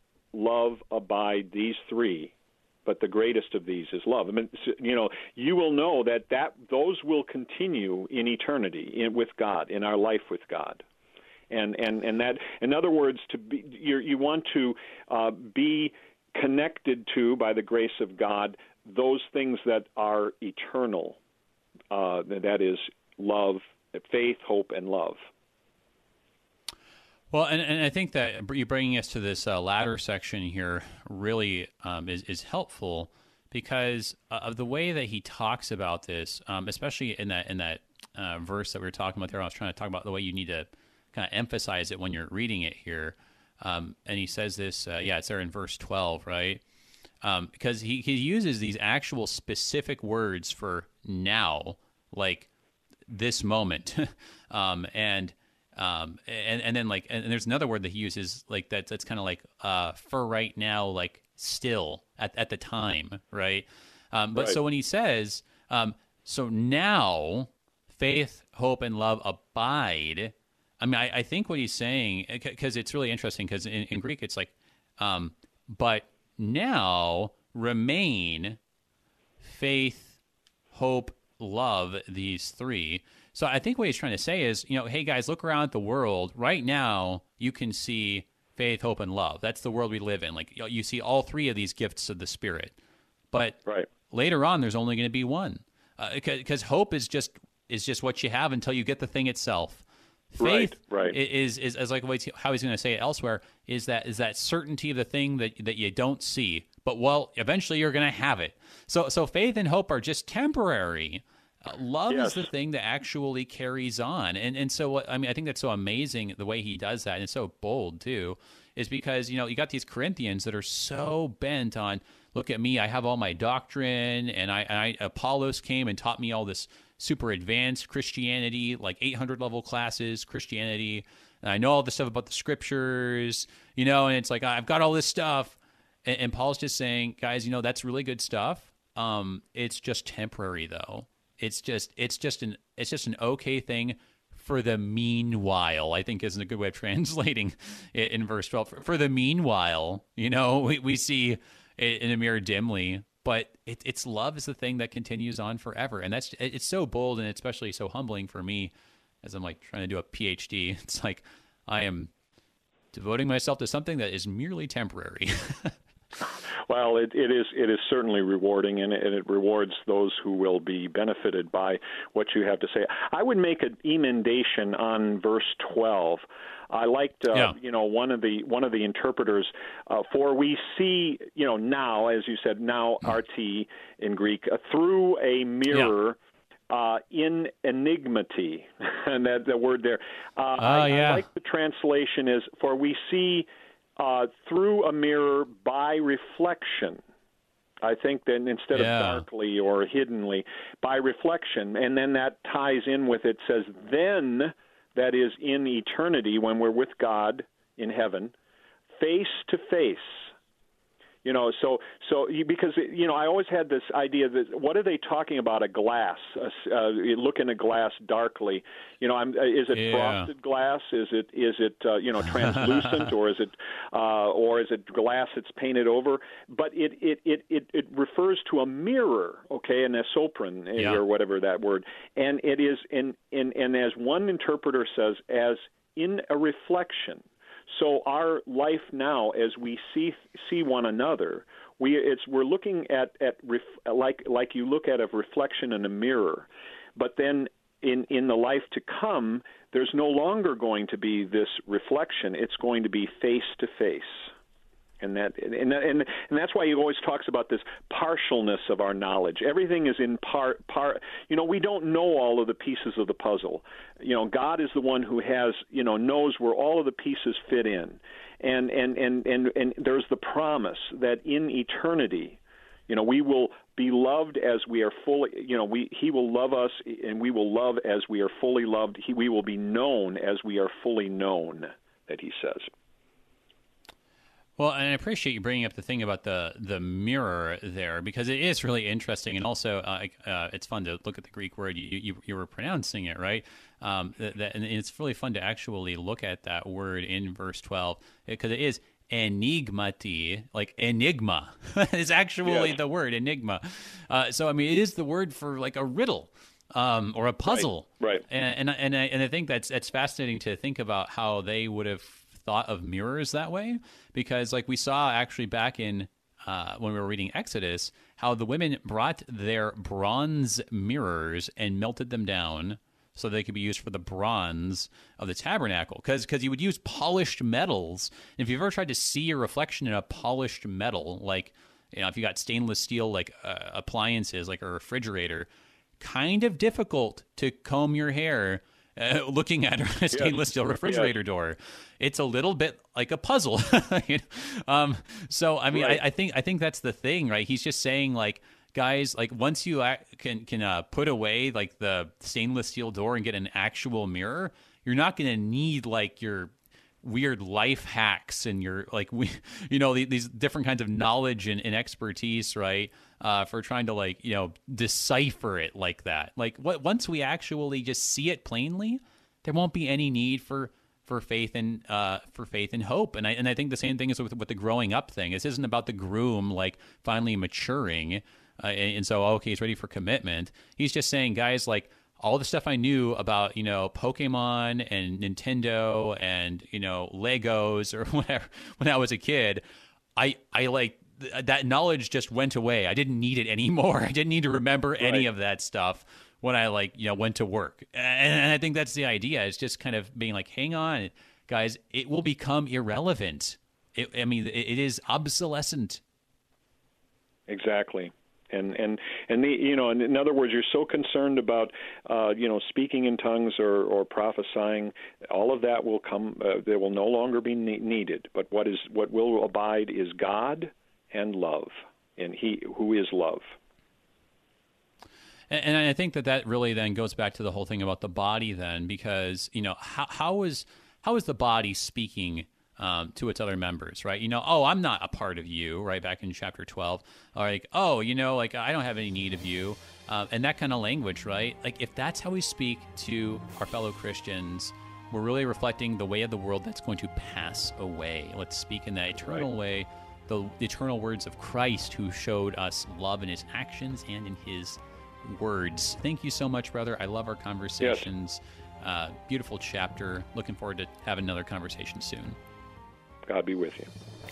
love abide. These three but the greatest of these is love. I mean, you know, you will know that that those will continue in eternity in, with God in our life with God. And and and that, in other words, to be you you want to uh, be connected to by the grace of God those things that are eternal. Uh, that is love, faith, hope, and love. Well, and, and I think that you bringing us to this uh, latter section here really um, is, is helpful because of the way that he talks about this, um, especially in that in that uh, verse that we were talking about there. I was trying to talk about the way you need to kind of emphasize it when you're reading it here. Um, and he says this, uh, yeah, it's there in verse 12, right? Um, because he, he uses these actual specific words for now, like this moment. Um, and um, and and then like and there's another word that he uses like that that's kind of like uh, for right now, like still at at the time, right? Um, but right. so when he says, um, so now faith, hope, and love abide. I mean, I, I think what he's saying because it's really interesting because in, in, Greek it's like, um, but now remain faith, hope, love. These three. So I think what he's trying to say is, you know, hey guys, look around at the world. Right now, you can see faith, hope, and love. That's the world we live in. Like you see all three of these gifts of the Spirit. But right. later on, there's only going to be one, because uh, hope is just is just what you have until you get the thing itself. Faith right, right. Is, is is like how he's going to say it elsewhere is that is that certainty of the thing that that you don't see, but well, eventually you're going to have it. So so faith and hope are just temporary. Uh, love yes. is the thing that actually carries on, and and so I mean I think that's so amazing the way he does that, and it's so bold too, is because you know you got these Corinthians that are so bent on look at me, I have all my doctrine, and I, and I Apollos came and taught me all this super advanced Christianity, like 800 level classes Christianity, and I know all this stuff about the scriptures, you know, and it's like I've got all this stuff, and, and Paul's just saying, guys, you know that's really good stuff. Um, it's just temporary though it's just it's just an it's just an okay thing for the meanwhile. I think isn't a good way of translating it in verse twelve. For, for the meanwhile, you know, we, we see it in a mirror dimly, but it, it's love is the thing that continues on forever, and that's it's so bold and especially so humbling for me as I'm like trying to do a PhD. It's like I am devoting myself to something that is merely temporary. Well, it, it is it is certainly rewarding, and it, and it rewards those who will be benefited by what you have to say. I would make an emendation on verse twelve. I liked, uh, yeah. you know, one of the one of the interpreters. Uh, for we see, you know, now, as you said, now arti in Greek, uh, through a mirror. Yeah uh, in enigmati, and that the word there. Uh, Oh, I, yeah. I like the translation is for we see uh, through a mirror by reflection. I think that instead Yeah. of darkly or hiddenly, by reflection, and then that ties in with it says then that is in eternity when we're with God in heaven, face to face. You know, so so you, because you know, I always had this idea that what are they talking about? A glass, a uh, you look in a glass darkly. You know, I'm, uh, is it Yeah. frosted glass? Is it is it uh, you know translucent or is it uh, or is it glass that's painted over? But it it it it, it refers to a mirror, okay, an esoptron eh, Yeah. or whatever that word, and it is in in and as one interpreter says, as in a reflection. So our life now, as we see see one another, we it's we're looking at at ref, like like you look at a reflection in a mirror, but then in in the life to come, there's no longer going to be this reflection. It's going to be face to face. And that and, and and that's why he always talks about this partialness of our knowledge. Everything is in part part. You know, we don't know all of the pieces of the puzzle. You know, God is the one who has you know knows where all of the pieces fit in, and and and and and there's the promise that in eternity, you know, we will be loved as we are fully. You know, we He will love us, and we will love as we are fully loved. He, we will be known as we are fully known. That He says. Well, and I appreciate you bringing up the thing about the the mirror there because it is really interesting, and also uh, uh, it's fun to look at the Greek word you you, you were pronouncing it right. Um, that, that, and it's really fun to actually look at that word in verse twelve because it is enigmati, like enigma is actually Yes. the word enigma. Uh, so I mean, it is the word for like a riddle um, or a puzzle, right. And and and I, and I think that's that's fascinating to think about how they would have thought of mirrors that way? Because like we saw actually back in uh, when we were reading Exodus how the women brought their bronze mirrors and melted them down so they could be used for the bronze of the tabernacle. Because because you would use polished metals. If you've ever tried to see your reflection in a polished metal like you know if you got stainless steel like uh, appliances like a refrigerator kind of difficult to comb your hair uh, looking at a stainless steel refrigerator door. It's a little bit like a puzzle. You know? um, so I mean, Right. I, I think I think that's the thing, right? He's just saying like. Guys, like once you can can uh, put away like the stainless steel door and get an actual mirror, you're not going to need like your weird life hacks and your like we you know these different kinds of knowledge and, and expertise right uh, for trying to like you know decipher it like that. Like what once we actually just see it plainly there won't be any need for for faith and uh, for faith and hope. And I and I think the same thing is with, with the growing up thing. This isn't about the groom like finally maturing uh, and, and so okay he's ready for commitment. He's just saying guys like all the stuff I knew about, you know, Pokemon and Nintendo and, you know, Legos or whatever when I was a kid, I I like th- that knowledge just went away. I didn't need it anymore. I didn't need to remember any of that stuff when I like, you know, went to work. And, and I think that's the idea. It's just kind of being like, hang on, guys, it will become irrelevant. It, I mean, it, it is obsolescent. Exactly. And and and the you know in, in other words you're so concerned about uh, you know speaking in tongues or or prophesying all of that will come uh, they will no longer be ne- needed but what is what will abide is God and love and he who is love And, I think that that really then goes back to the whole thing about the body, then, because you know how how is how is the body speaking um, to its other members, right? You know, oh, I'm not a part of you, right? Back in chapter twelve, or like, oh, you know, like I don't have any need of you, uh, and that kind of language, right? Like if that's how we speak to our fellow Christians. We're really reflecting the way of the world that's going to pass away. Let's speak in that eternal way, the, eternal words of Christ, who showed us love in his actions and in his words. Thank you so much, brother. I love our conversations. Uh, beautiful chapter. Looking forward to having another conversation soon. God be with you